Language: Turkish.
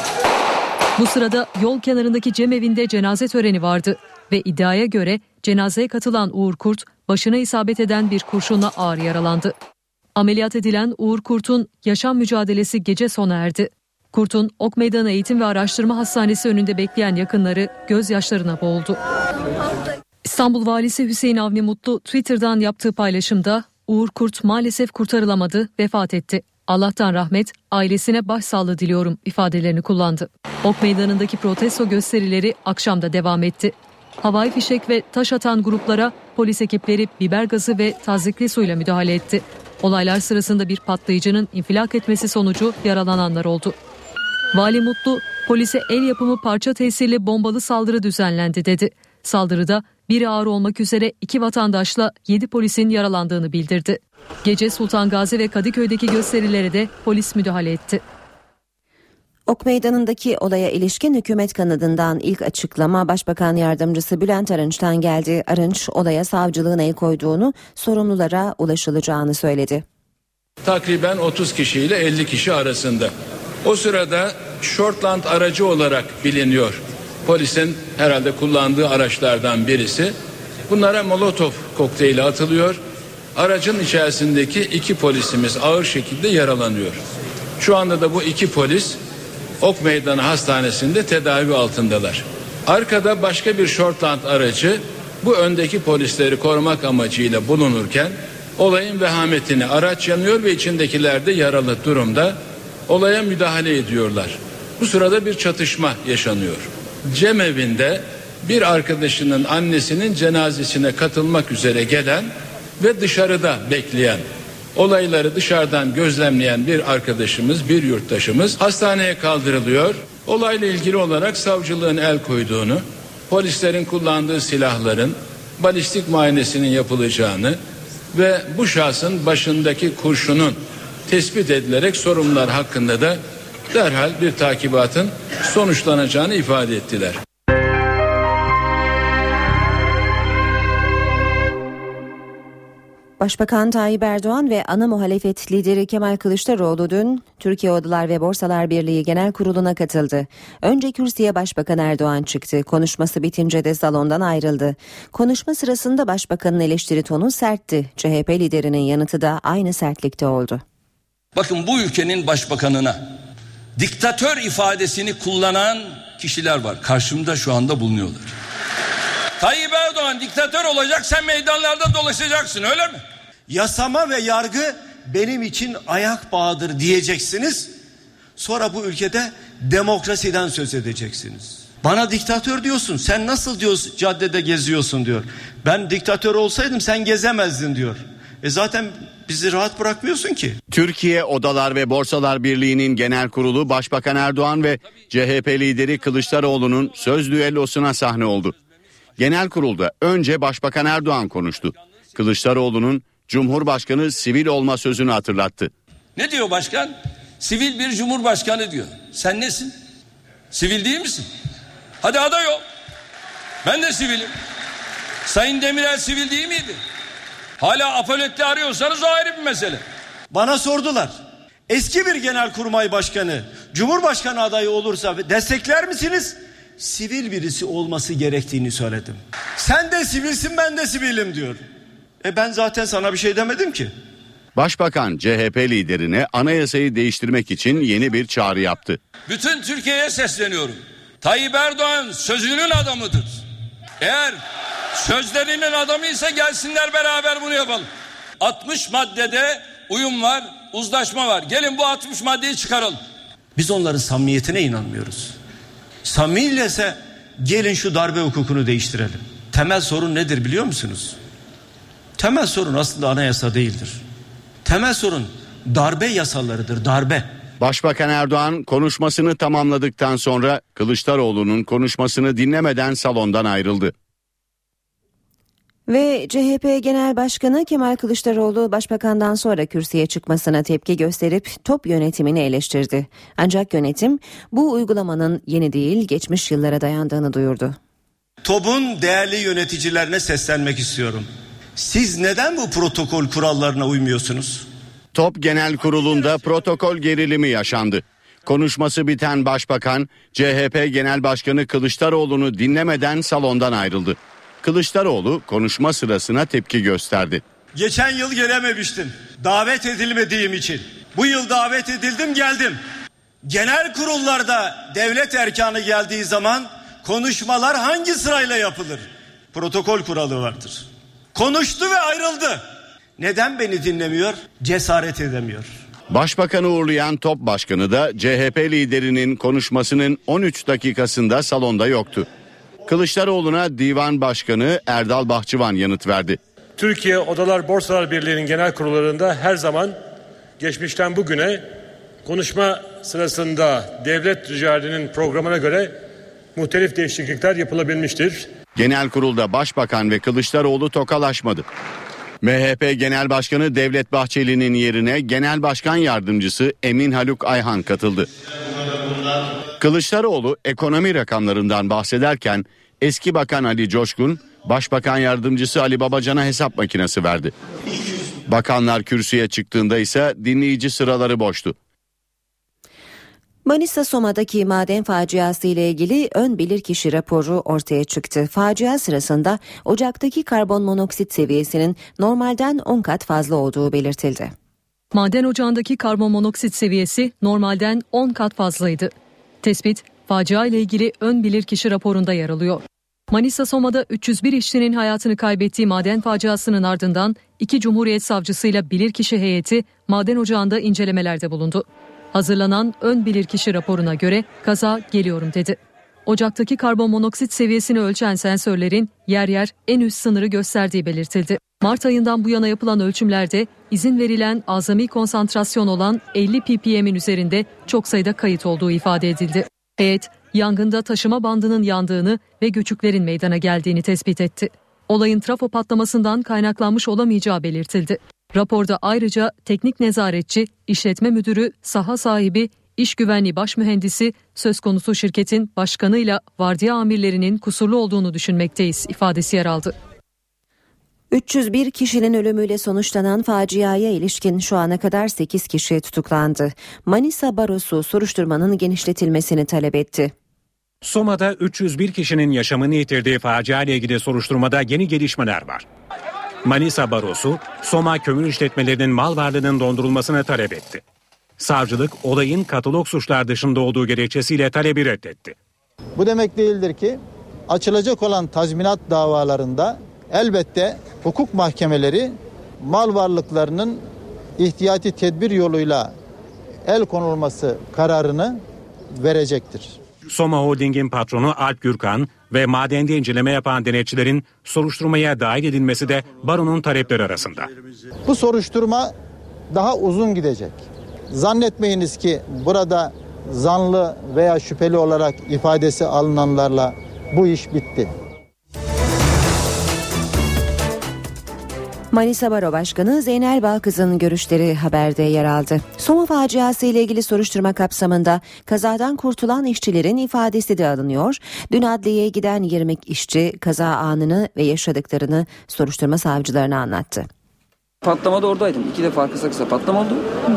Bu sırada yol kenarındaki cemevinde cenaze töreni vardı ve iddiaya göre cenazeye katılan Uğur Kurt başına isabet eden bir kurşunla ağır yaralandı. Ameliyat edilen Uğur Kurt'un yaşam mücadelesi gece sona erdi. Kurt'un Ok Meydanı Eğitim ve Araştırma Hastanesi önünde bekleyen yakınları gözyaşlarına boğuldu. İstanbul Valisi Hüseyin Avni Mutlu Twitter'dan yaptığı paylaşımda Uğur Kurt maalesef kurtarılamadı, vefat etti. Allah'tan rahmet, ailesine başsağlığı diliyorum ifadelerini kullandı. Ok meydanındaki protesto gösterileri akşamda devam etti. Havai fişek ve taş atan gruplara polis ekipleri biber gazı ve tazikli suyla müdahale etti. Olaylar sırasında bir patlayıcının infilak etmesi sonucu yaralananlar oldu. Vali Mutlu, polise el yapımı parça tesirli bombalı saldırı düzenlendi dedi. Saldırıda Biri ağır olmak üzere iki vatandaşla 7 polisin yaralandığını bildirdi. Gece Sultan Gazi ve Kadıköy'deki gösterilere de polis müdahale etti. Ok Meydanı'ndaki olaya ilişkin hükümet kanadından ilk açıklama Başbakan Yardımcısı Bülent Arınç'tan geldi. Arınç olaya savcılığın el koyduğunu, sorumlulara ulaşılacağını söyledi. Takriben 30 kişiyle 50 kişi arasında. O sırada Shortland aracı olarak biliniyor. Polisin herhalde kullandığı araçlardan birisi. Bunlara Molotov kokteyli atılıyor. Aracın içerisindeki iki polisimiz ağır şekilde yaralanıyor. Şu anda da bu iki polis Ok Meydanı Hastanesi'nde tedavi altındalar. Arkada başka bir Shortland aracı bu öndeki polisleri korumak amacıyla bulunurken olayın vehametini araç yanıyor ve içindekiler de yaralı durumda olaya müdahale ediyorlar. Bu sırada bir çatışma yaşanıyor. Cemevinde bir arkadaşının annesinin cenazesine katılmak üzere gelen ve dışarıda bekleyen olayları dışarıdan gözlemleyen bir arkadaşımız, bir yurttaşımız hastaneye kaldırılıyor. Olayla ilgili olarak savcılığın el koyduğunu, polislerin kullandığı silahların balistik muayenesinin yapılacağını ve bu şahsın başındaki kurşunun tespit edilerek sorumlular hakkında da derhal bir takibatın sonuçlanacağını ifade ettiler. Başbakan Tayyip Erdoğan ve ana muhalefet lideri Kemal Kılıçdaroğlu dün Türkiye Odalar ve Borsalar Birliği Genel Kurulu'na katıldı. Önce kürsüye Başbakan Erdoğan çıktı. Konuşması bitince de salondan ayrıldı. Konuşma sırasında Başbakanın eleştiri tonu sertti. CHP liderinin yanıtı da aynı sertlikte oldu. Bakın bu ülkenin başbakanına diktatör ifadesini kullanan kişiler var. Karşımda şu anda bulunuyorlar. Tayyip Erdoğan diktatör olacak sen meydanlarda dolaşacaksın öyle mi? Yasama ve yargı benim için ayak bağıdır diyeceksiniz. Sonra bu ülkede demokrasiden söz edeceksiniz. Bana diktatör diyorsun. Sen nasıl diyorsun caddede geziyorsun diyor. Ben diktatör olsaydım sen gezemezdin diyor. E zaten bizi rahat bırakmıyorsun ki. Türkiye Odalar ve Borsalar Birliği'nin genel kurulu Başbakan Erdoğan ve CHP lideri Kılıçdaroğlu'nun söz düellosuna sahne oldu. Genel kurulda önce Başbakan Erdoğan konuştu. Kılıçdaroğlu'nun Cumhurbaşkanı sivil olma sözünü hatırlattı. Ne diyor başkan? Sivil bir cumhurbaşkanı diyor. Sen nesin? Sivil değil misin? Hadi aday ol. Ben de sivilim. Sayın Demirel sivil değil miydi? Hala apoletti arıyorsanız o ayrı bir mesele. Bana sordular. Eski bir genelkurmay başkanı Cumhurbaşkanı adayı olursa destekler misiniz? Sivil birisi olması gerektiğini söyledim. Sen de sivilsin ben de sivilim diyor. E ben zaten sana bir şey demedim ki. Başbakan CHP liderine anayasayı değiştirmek için yeni bir çağrı yaptı. Bütün Türkiye'ye sesleniyorum. Tayyip Erdoğan sözünün adamıdır. Eğer sözlerinin adamıysa gelsinler beraber bunu yapalım. 60 maddede uyum var, uzlaşma var. Gelin bu 60 maddeyi çıkaralım. Biz onların samimiyetine inanmıyoruz. Samimiyse gelin şu darbe hukukunu değiştirelim. Temel sorun nedir biliyor musunuz? Temel sorun aslında anayasa değildir. Temel sorun darbe yasalarıdır, darbe. Başbakan Erdoğan konuşmasını tamamladıktan sonra Kılıçdaroğlu'nun konuşmasını dinlemeden salondan ayrıldı. Ve CHP Genel Başkanı Kemal Kılıçdaroğlu başbakandan sonra kürsüye çıkmasına tepki gösterip top yönetimini eleştirdi. Ancak yönetim bu uygulamanın yeni değil geçmiş yıllara dayandığını duyurdu. TOB'un değerli yöneticilerine seslenmek istiyorum. Siz neden bu protokol kurallarına uymuyorsunuz? Top Genel Kurulu'nda protokol gerilimi yaşandı. Konuşması biten başbakan CHP Genel Başkanı Kılıçdaroğlu'nu dinlemeden salondan ayrıldı. Kılıçdaroğlu konuşma sırasına tepki gösterdi. Geçen yıl gelememiştim. Davet edilmediğim için. Bu yıl davet edildim geldim. Genel kurullarda devlet erkanı geldiği zaman konuşmalar hangi sırayla yapılır? Protokol kuralı vardır. Konuştu ve ayrıldı. Neden beni dinlemiyor? Cesaret edemiyor. Başbakanı uğurlayan Top Başkanı da CHP liderinin konuşmasının 13 dakikasında salonda yoktu. Kılıçdaroğlu'na Divan Başkanı Erdal Bahçıvan yanıt verdi. Türkiye Odalar Borsalar Birliği'nin genel kurullarında her zaman geçmişten bugüne konuşma sırasında devlet ricalinin programına göre muhtelif değişiklikler yapılabilmiştir. Genel kurulda Başbakan ve Kılıçdaroğlu tokalaşmadı. MHP Genel Başkanı Devlet Bahçeli'nin yerine Genel Başkan Yardımcısı Emin Haluk Ayhan katıldı. Kılıçdaroğlu ekonomi rakamlarından bahsederken eski bakan Ali Coşkun, Başbakan Yardımcısı Ali Babacan'a hesap makinesi verdi. Bakanlar kürsüye çıktığında ise dinleyici sıraları boştu. Manisa Soma'daki maden faciası ile ilgili ön bilirkişi raporu ortaya çıktı. Facia sırasında ocaktaki karbon monoksit seviyesinin normalden 10 kat fazla olduğu belirtildi. Maden ocağındaki karbon monoksit seviyesi normalden 10 kat fazlaydı. Tespit, facia ile ilgili ön bilirkişi raporunda yer alıyor. Manisa Soma'da 301 işçinin hayatını kaybettiği maden faciasının ardından iki Cumhuriyet Savcısıyla bilirkişi heyeti maden ocağında incelemelerde bulundu. Hazırlanan ön bilirkişi raporuna göre kaza geliyorum dedi. Ocaktaki karbon monoksit seviyesini ölçen sensörlerin yer yer en üst sınırı gösterdiği belirtildi. Mart ayından bu yana yapılan ölçümlerde izin verilen azami konsantrasyon olan 50 ppm'in üzerinde çok sayıda kayıt olduğu ifade edildi. Heyet yangında taşıma bandının yandığını ve göçüklerin meydana geldiğini tespit etti. Olayın trafo patlamasından kaynaklanmış olamayacağı belirtildi. Raporda ayrıca teknik nezaretçi, işletme müdürü, saha sahibi, iş güvenliği baş mühendisi, söz konusu şirketin başkanıyla vardiya amirlerinin kusurlu olduğunu düşünmekteyiz ifadesi yer aldı. 301 kişinin ölümüyle sonuçlanan faciaya ilişkin şu ana kadar 8 kişi tutuklandı. Manisa Barosu soruşturmanın genişletilmesini talep etti. Soma'da 301 kişinin yaşamını yitirdiği facia ile ilgili soruşturmada yeni gelişmeler var. Manisa Barosu, Soma kömür işletmelerinin mal varlığının dondurulmasını talep etti. Savcılık olayın katalog suçlar dışında olduğu gerekçesiyle talebi reddetti. Bu demek değildir ki açılacak olan tazminat davalarında elbette hukuk mahkemeleri mal varlıklarının ihtiyati tedbir yoluyla el konulması kararını verecektir. Soma Holding'in patronu Alp Gürkan ve madende inceleme yapan denetçilerin soruşturmaya dahil edilmesi de baronun talepleri arasında. Bu soruşturma daha uzun gidecek. Zannetmeyiniz ki burada zanlı veya şüpheli olarak ifadesi alınanlarla bu iş bitti. Manisa Baro Başkanı Zeynel Balkız'ın görüşleri haberde yer aldı. Soma faciası ile ilgili soruşturma kapsamında kazadan kurtulan işçilerin ifadesi de alınıyor. Dün adliyeye giden 20 işçi kaza anını ve yaşadıklarını soruşturma savcılarına anlattı. Patlamada oradaydım. İki defa kısa kısa patlama oldu.